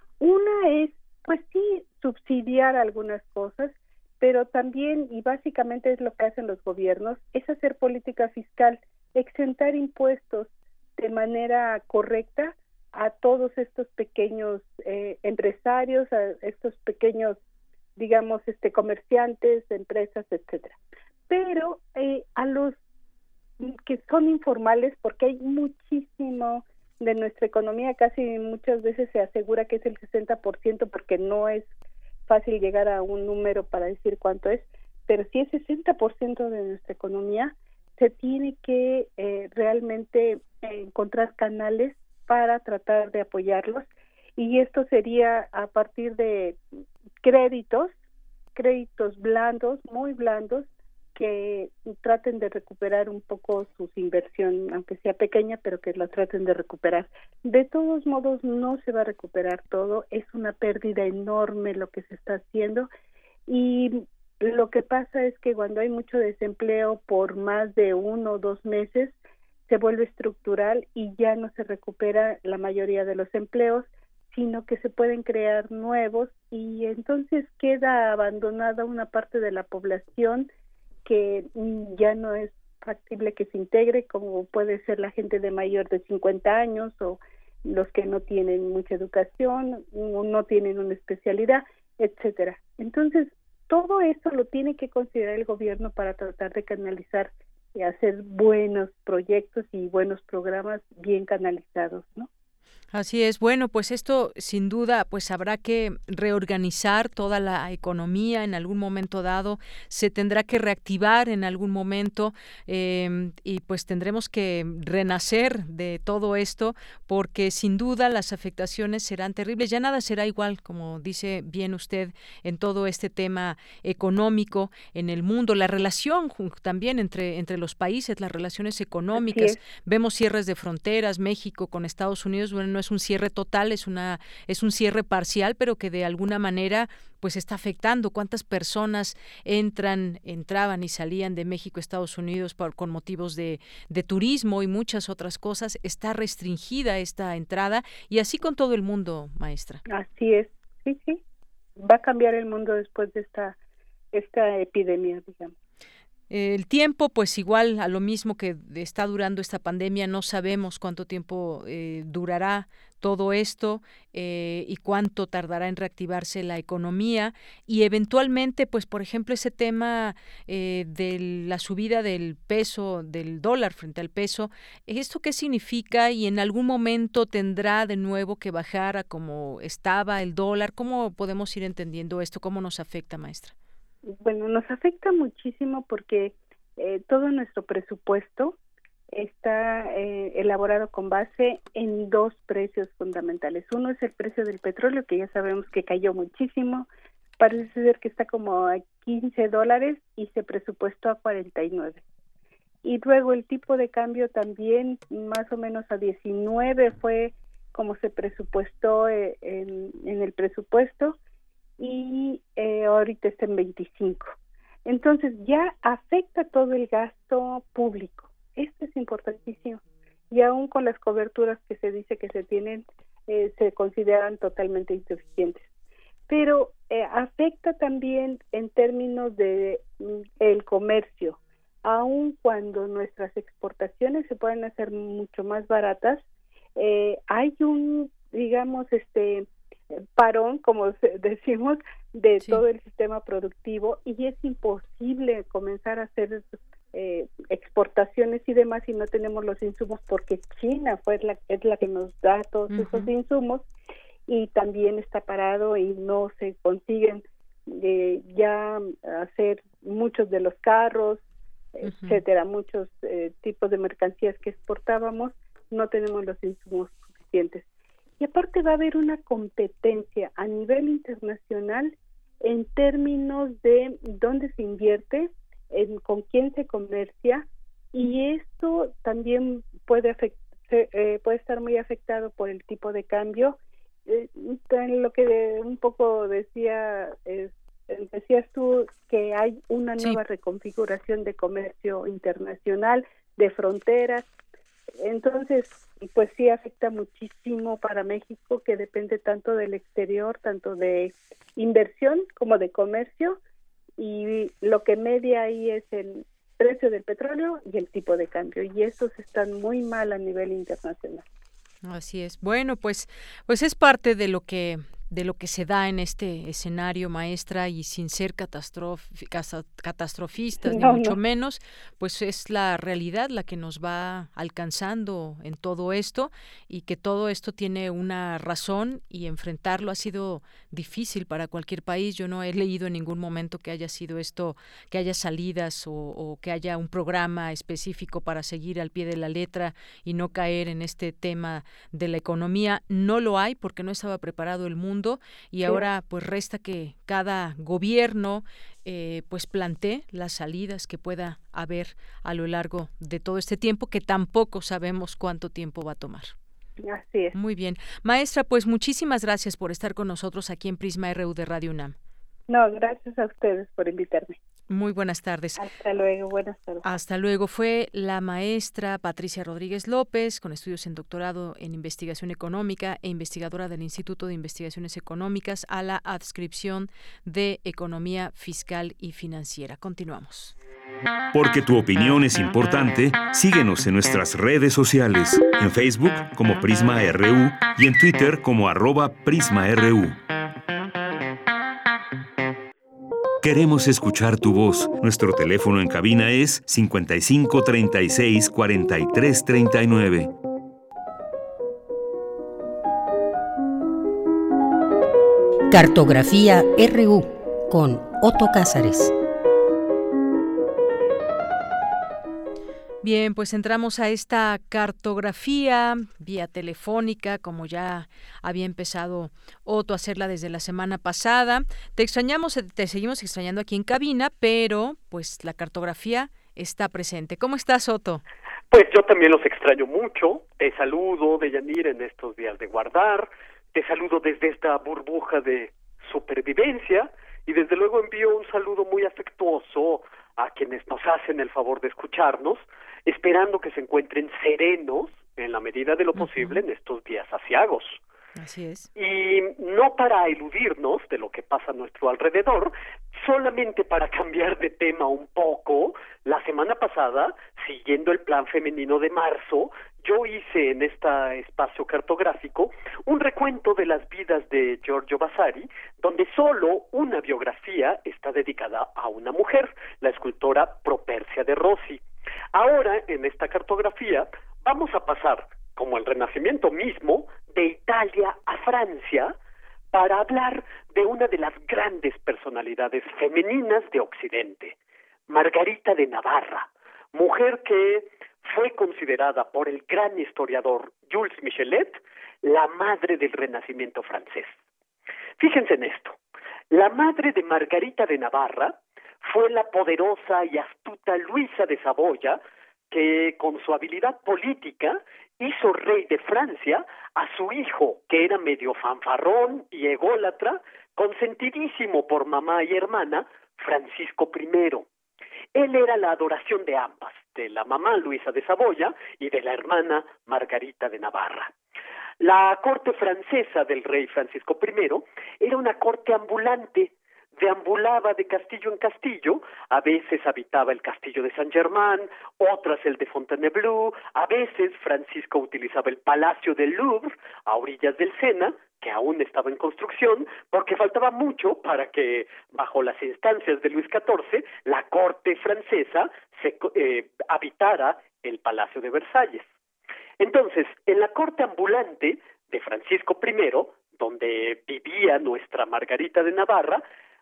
Una es pues sí subsidiar algunas cosas pero también, y básicamente es lo que hacen los gobiernos, es hacer política fiscal, exentar impuestos de manera correcta a todos estos pequeños eh, empresarios, a estos pequeños, digamos, este comerciantes, empresas, etcétera. Pero eh, a los que son informales, porque hay muchísimo de nuestra economía, casi muchas veces se asegura que es el 60%, porque no es fácil llegar a un número para decir cuánto es, pero si es 60% de nuestra economía, se tiene que eh, realmente encontrar canales para tratar de apoyarlos. Y esto sería a partir de créditos, créditos blandos, muy blandos, que traten de recuperar un poco sus inversión, aunque sea pequeña, pero que la traten de recuperar. De todos modos, no se va a recuperar todo, es una pérdida enorme lo que se está haciendo y lo que pasa es que cuando hay mucho desempleo por más de uno o dos meses, se vuelve estructural y ya no se recupera la mayoría de los empleos, sino que se pueden crear nuevos y entonces queda abandonada una parte de la población que ya no es factible que se integre, como puede ser la gente de mayor de 50 años o los que no tienen mucha educación no tienen una especialidad, etcétera. Entonces, todo esto lo tiene que considerar el gobierno para tratar de canalizar y hacer buenos proyectos y buenos programas bien canalizados, ¿no? Así es. Bueno, pues esto sin duda, pues habrá que reorganizar toda la economía en algún momento dado. Se tendrá que reactivar en algún momento em, y pues tendremos que renacer de todo esto porque sin duda las afectaciones serán terribles. Ya nada será igual, como dice bien usted, en todo este tema económico en el mundo. La relación también entre entre los países, las relaciones económicas. Vemos cierres de fronteras, México con Estados Unidos. Bueno, no es un cierre total, es una es un cierre parcial, pero que de alguna manera pues está afectando cuántas personas entran, entraban y salían de México Estados Unidos por, con motivos de, de turismo y muchas otras cosas. Está restringida esta entrada y así con todo el mundo, maestra. Así es, sí, sí. Va a cambiar el mundo después de esta, esta epidemia, digamos. El tiempo, pues igual a lo mismo que está durando esta pandemia, no sabemos cuánto tiempo eh, durará todo esto eh, y cuánto tardará en reactivarse la economía y eventualmente, pues por ejemplo, ese tema eh, de la subida del peso, del dólar frente al peso, ¿esto qué significa y en algún momento tendrá de nuevo que bajar a como estaba el dólar? ¿Cómo podemos ir entendiendo esto? ¿Cómo nos afecta, maestra? Bueno, nos afecta muchísimo porque eh, todo nuestro presupuesto está eh, elaborado con base en dos precios fundamentales. Uno es el precio del petróleo, que ya sabemos que cayó muchísimo, parece ser que está como a 15 dólares y se presupuestó a 49. Y luego el tipo de cambio también más o menos a 19 fue como se presupuestó eh, en, en el presupuesto y eh, ahorita está en 25. Entonces ya afecta todo el gasto público. Esto es importantísimo. Y aún con las coberturas que se dice que se tienen, eh, se consideran totalmente insuficientes. Pero eh, afecta también en términos de mm, el comercio. Aun cuando nuestras exportaciones se pueden hacer mucho más baratas, hay un, digamos, este, parón, como decimos, de todo el sistema productivo y es imposible comenzar a hacer eh, exportaciones y demás si no tenemos los insumos porque China fue la, es la que nos da todos esos insumos y también está parado y no se consiguen eh, ya hacer muchos de los carros, etcétera, muchos eh, tipos de mercancías que exportábamos, no tenemos los insumos suficientes. Y aparte va a haber una competencia a nivel internacional en términos de dónde se invierte, en, con quién se comercia y esto también puede eh, puede estar muy afectado por el tipo de cambio. Eh, lo que un poco decía decías tú que hay una nueva reconfiguración de comercio internacional, de fronteras. Entonces, pues sí afecta muchísimo para México, que depende tanto del exterior, tanto de inversión como de comercio, y lo que media ahí es el precio del petróleo y el tipo de cambio, y estos están muy mal a nivel internacional. Así es. Bueno, pues, pues es parte de lo que de lo que se da en este escenario, maestra, y sin ser catastrofistas, ni mucho menos, pues es la realidad la que nos va alcanzando en todo esto y que todo esto tiene una razón y enfrentarlo ha sido difícil para cualquier país. Yo no he leído en ningún momento que haya sido esto, que haya salidas o, o que haya un programa específico para seguir al pie de la letra y no caer en este tema de la economía. No lo hay porque no estaba preparado el mundo y ahora pues resta que cada gobierno eh, pues plantee las salidas que pueda haber a lo largo de todo este tiempo que tampoco sabemos cuánto tiempo va a tomar. Así es. Muy bien. Maestra, pues muchísimas gracias por estar con nosotros aquí en Prisma RU de Radio UNAM. No, gracias a ustedes por invitarme. Muy buenas tardes. Hasta luego, buenas tardes. Hasta luego. Fue la maestra Patricia Rodríguez López, con estudios en doctorado en investigación económica e investigadora del Instituto de Investigaciones Económicas a la adscripción de Economía Fiscal y Financiera. Continuamos. Porque tu opinión es importante, síguenos en nuestras redes sociales, en Facebook como Prisma RU y en Twitter como arroba PrismaRU. Queremos escuchar tu voz. Nuestro teléfono en cabina es 55 36 43 39. Cartografía RU con Otto Cázares. Bien, pues entramos a esta cartografía vía telefónica, como ya había empezado Otto a hacerla desde la semana pasada. Te extrañamos, te seguimos extrañando aquí en cabina, pero pues la cartografía está presente. ¿Cómo estás, Otto? Pues yo también los extraño mucho. Te saludo, Deyanir, en estos días de guardar. Te saludo desde esta burbuja de supervivencia y desde luego envío un saludo muy afectuoso a quienes nos hacen el favor de escucharnos, esperando que se encuentren serenos en la medida de lo posible en estos días asiagos. Así es. Y no para eludirnos de lo que pasa a nuestro alrededor, solamente para cambiar de tema un poco, la semana pasada, siguiendo el plan femenino de marzo, yo hice en este espacio cartográfico un recuento de las vidas de Giorgio Vasari, donde solo una biografía está dedicada a una mujer, la escultora Propercia de Rossi. Ahora, en esta cartografía, vamos a pasar, como el Renacimiento mismo, de Italia a Francia, para hablar de una de las grandes personalidades femeninas de Occidente, Margarita de Navarra, mujer que fue considerada por el gran historiador Jules Michelet la madre del Renacimiento francés. Fíjense en esto. La madre de Margarita de Navarra fue la poderosa y astuta Luisa de Saboya, que con su habilidad política hizo rey de Francia a su hijo, que era medio fanfarrón y ególatra, consentidísimo por mamá y hermana, Francisco I. Él era la adoración de ambas, de la mamá Luisa de Saboya y de la hermana Margarita de Navarra. La corte francesa del rey Francisco I era una corte ambulante, deambulaba de castillo en castillo, a veces habitaba el castillo de Saint Germain, otras el de Fontainebleau, a veces Francisco utilizaba el palacio del Louvre a orillas del Sena, que aún estaba en construcción, porque faltaba mucho para que, bajo las instancias de Luis XIV, la corte francesa se, eh, habitara el Palacio de Versalles. Entonces, en la corte ambulante de Francisco I, donde vivía nuestra Margarita de Navarra,